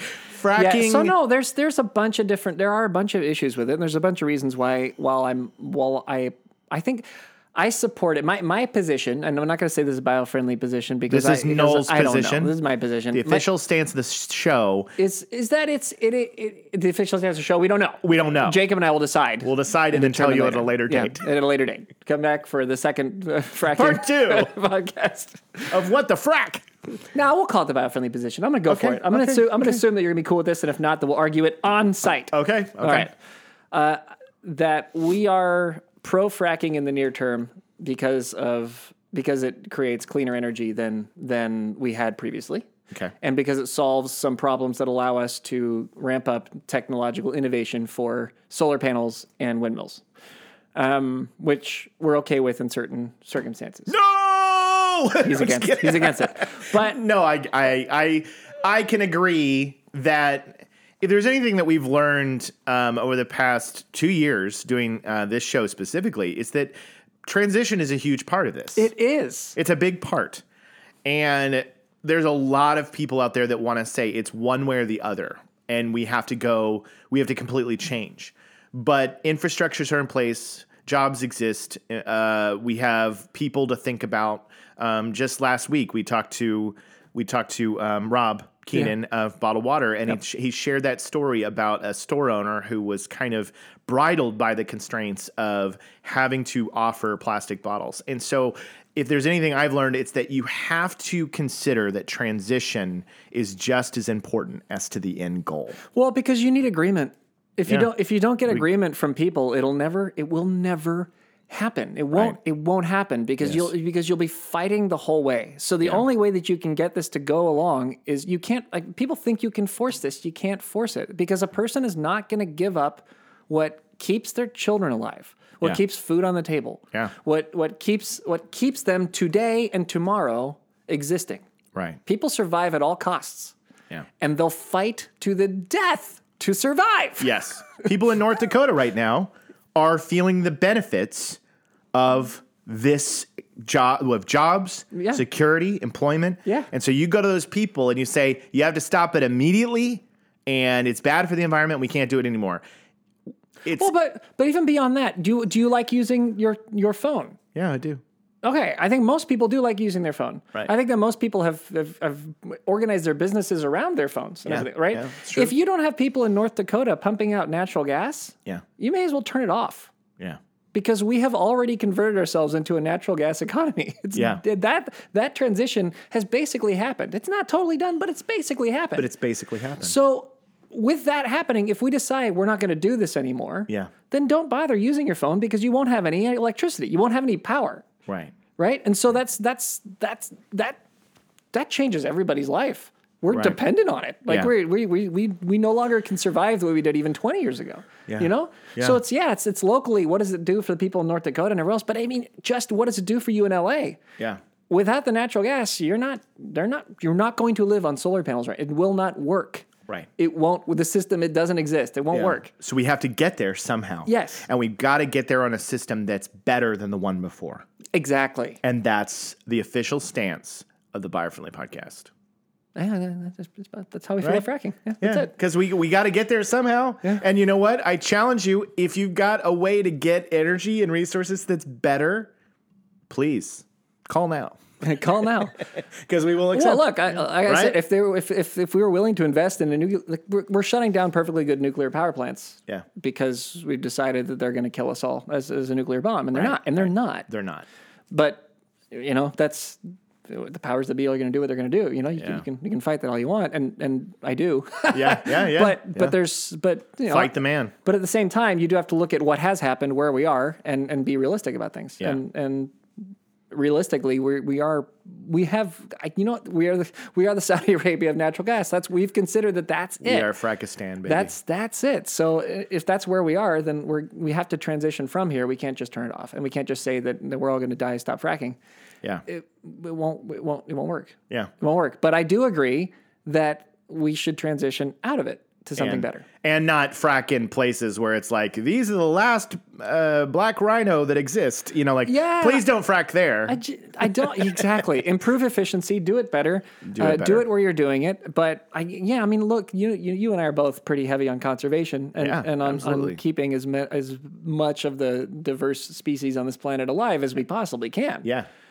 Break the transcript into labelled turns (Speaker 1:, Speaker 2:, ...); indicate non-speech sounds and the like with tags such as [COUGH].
Speaker 1: Yeah,
Speaker 2: fracking.
Speaker 1: so no, there's there's a bunch of different there are a bunch of issues with it, and there's a bunch of reasons why while I'm while I I think I support it. My my position, and I'm not going to say this is a bio-friendly position because
Speaker 2: This is
Speaker 1: I, because
Speaker 2: Noel's
Speaker 1: I don't
Speaker 2: position.
Speaker 1: Know. This is my position.
Speaker 2: the official stance of the show.
Speaker 1: my, is is that it's it, it, it the official stance of the show. We don't know.
Speaker 2: We don't know.
Speaker 1: Jacob and I will decide.
Speaker 2: We'll decide and then tell you at a later
Speaker 1: Yeah,
Speaker 2: date
Speaker 1: at a later date. Come back for the second uh, fracking
Speaker 2: Part two.
Speaker 1: [LAUGHS] podcast.
Speaker 2: of what the frack.
Speaker 1: No, we'll call it the bio-friendly position. I'm going to go for
Speaker 2: Okay,
Speaker 1: it. I'm going
Speaker 2: okay,
Speaker 1: to assume I'm going to assume that you're going to be cool with this, and if not, then we'll argue it on site.
Speaker 2: Okay. Okay.
Speaker 1: All right. Uh, that we are pro fracking in the near term because of because it creates cleaner energy than than we had previously.
Speaker 2: Okay.
Speaker 1: And because it solves some problems that allow us to ramp up technological innovation for solar panels and windmills. Um, which we're okay with in certain circumstances.
Speaker 2: No. [LAUGHS]
Speaker 1: he's against he's against it. But
Speaker 2: no, I, I, I, I can agree that if there's anything that we've learned um, over the past two years doing uh, this show specifically, it's that transition is a huge part of this.
Speaker 1: it is.
Speaker 2: it's a big part, and there's a lot of people out there that want to say it's one way or the other, and we have to go, we have to completely change. But infrastructures are in place, jobs exist, uh, we have people to think about. Um, just last week, we talked to we talked to um, Rob Keenan of Bottled Water, and he, he shared that story about a store owner who was kind of bridled by the constraints of having to offer plastic bottles. And so, if there's anything I've learned, it's that you have to consider that transition is just as important as to the end goal.
Speaker 1: Well, because you need agreement. If you
Speaker 2: Yeah.
Speaker 1: don't if you don't get agreement from people, it'll never it will never happen. It won't
Speaker 2: Right.
Speaker 1: it won't happen because you'll because you'll be fighting the whole way. So the only way that you can get this to go along is you can't like people think you can force this. You can't force it because a person is not going to give up what keeps their children alive. What
Speaker 2: Yeah.
Speaker 1: keeps food on the table.
Speaker 2: Yeah.
Speaker 1: What what keeps what keeps them today and tomorrow existing.
Speaker 2: Right.
Speaker 1: People survive at all costs
Speaker 2: Yeah.
Speaker 1: and they'll fight to the death to survive.
Speaker 2: Yes. People in North Dakota right now are feeling the benefits of this job of jobs,
Speaker 1: Yeah.
Speaker 2: security, employment.
Speaker 1: Yeah.
Speaker 2: And so you go to those people and you say, you have to stop it immediately and it's bad for the environment. We can't do it anymore. It's
Speaker 1: Well, but but even beyond that, do you- do you like using your your phone?
Speaker 2: yeah, I do.
Speaker 1: Okay, I think most people do like using their phone.
Speaker 2: Right.
Speaker 1: I think that most people have, have, have organized their businesses around their phones. And
Speaker 2: Yeah,
Speaker 1: everything, right?
Speaker 2: yeah, it's true.
Speaker 1: if you don't have people in North Dakota pumping out natural gas,
Speaker 2: Yeah.
Speaker 1: you may as well turn it off
Speaker 2: Yeah.
Speaker 1: because we have already converted ourselves into a natural gas [LAUGHS] economy. It's,
Speaker 2: Yeah.
Speaker 1: that that transition has basically happened. It's not totally done, but it's basically happened.
Speaker 2: But it's basically happened.
Speaker 1: so with that happening, if we decide we're not going to do this anymore,
Speaker 2: Yeah.
Speaker 1: then don't bother using your phone because you won't have any electricity. You won't have any power
Speaker 2: right.
Speaker 1: right and so that's that's that's that that changes everybody's life we're
Speaker 2: Right.
Speaker 1: dependent on it like
Speaker 2: Yeah.
Speaker 1: we're, we we we we no longer can survive the way we did even 20 years ago
Speaker 2: Yeah.
Speaker 1: you know
Speaker 2: Yeah.
Speaker 1: so it's yeah it's it's locally what does it do for the people in north dakota and everywhere else but i mean just what does it do for you in la
Speaker 2: Yeah.
Speaker 1: without the natural gas you're not they're not you're not going to live on solar panels right it will not work
Speaker 2: Right.
Speaker 1: it won't with the system it doesn't exist it won't
Speaker 2: Yeah.
Speaker 1: work
Speaker 2: So we have to get there somehow.
Speaker 1: Yes.
Speaker 2: And we've got to get there on a system that's better than the one before.
Speaker 1: exactly
Speaker 2: And that's the official stance of the Buyer Friendly Podcast.
Speaker 1: yeah, that's, that's about- that's how we feel
Speaker 2: Right.
Speaker 1: about fracking yeah, that's
Speaker 2: Yeah,
Speaker 1: it
Speaker 2: because we we got to get there somehow. And you know what? I challenge you: if you've got a way to get energy and resources that's better, please call now
Speaker 1: [LAUGHS] call
Speaker 2: [LAUGHS]
Speaker 1: now
Speaker 2: because we will accept.
Speaker 1: Well, look, I, like I
Speaker 2: Right?
Speaker 1: said, if they were, if, if if we were willing to invest in a new, like, we're, we're shutting down perfectly good nuclear power plants.
Speaker 2: Yeah.
Speaker 1: Because we've decided that they're going to kill us all as, as a nuclear bomb, and they're not, and they're not.
Speaker 2: they're not.
Speaker 1: But you know, that's the powers that be are going to do what they're going to do. You know, you, can,
Speaker 2: Yeah.
Speaker 1: you can you can fight that all you want, and and I do. [LAUGHS]
Speaker 2: [LAUGHS] Yeah, yeah, yeah.
Speaker 1: but
Speaker 2: yeah.
Speaker 1: but there's but you know,
Speaker 2: fight the man.
Speaker 1: But at the same time, you do have to look at what has happened, where we are, and and be realistic about things.
Speaker 2: Yeah.
Speaker 1: And and realistically, we we are we have I- you know what? we are the we are the [LAUGHS] Saudi Arabia of natural gas. That's we've considered that that's it.
Speaker 2: We are Frakistan, baby.
Speaker 1: that's that's it. So i- if that's where we are, then we're we have to transition from here. We can't just turn it off, and we can't just say that, that we're all going to die. Stop fracking.
Speaker 2: yeah,
Speaker 1: It, it won't it won't it won't work.
Speaker 2: yeah.
Speaker 1: It won't work. But I do agree that we should transition out of it to something
Speaker 2: And-
Speaker 1: better.
Speaker 2: and not frack in places where it's like these are the last uh, black rhino that exist. You know, like
Speaker 1: Yeah.
Speaker 2: please don't frack there.
Speaker 1: I, ju- I don't
Speaker 2: [LAUGHS]
Speaker 1: exactly improve efficiency, do it better, do
Speaker 2: it
Speaker 1: do
Speaker 2: better.
Speaker 1: it where you're doing it. But I, yeah, I mean, look, you you, you and I are both pretty heavy on conservation and,
Speaker 2: Yeah,
Speaker 1: and on,
Speaker 2: absolutely.
Speaker 1: on keeping as mu- as much of the diverse species on this planet alive as we possibly can.
Speaker 2: yeah,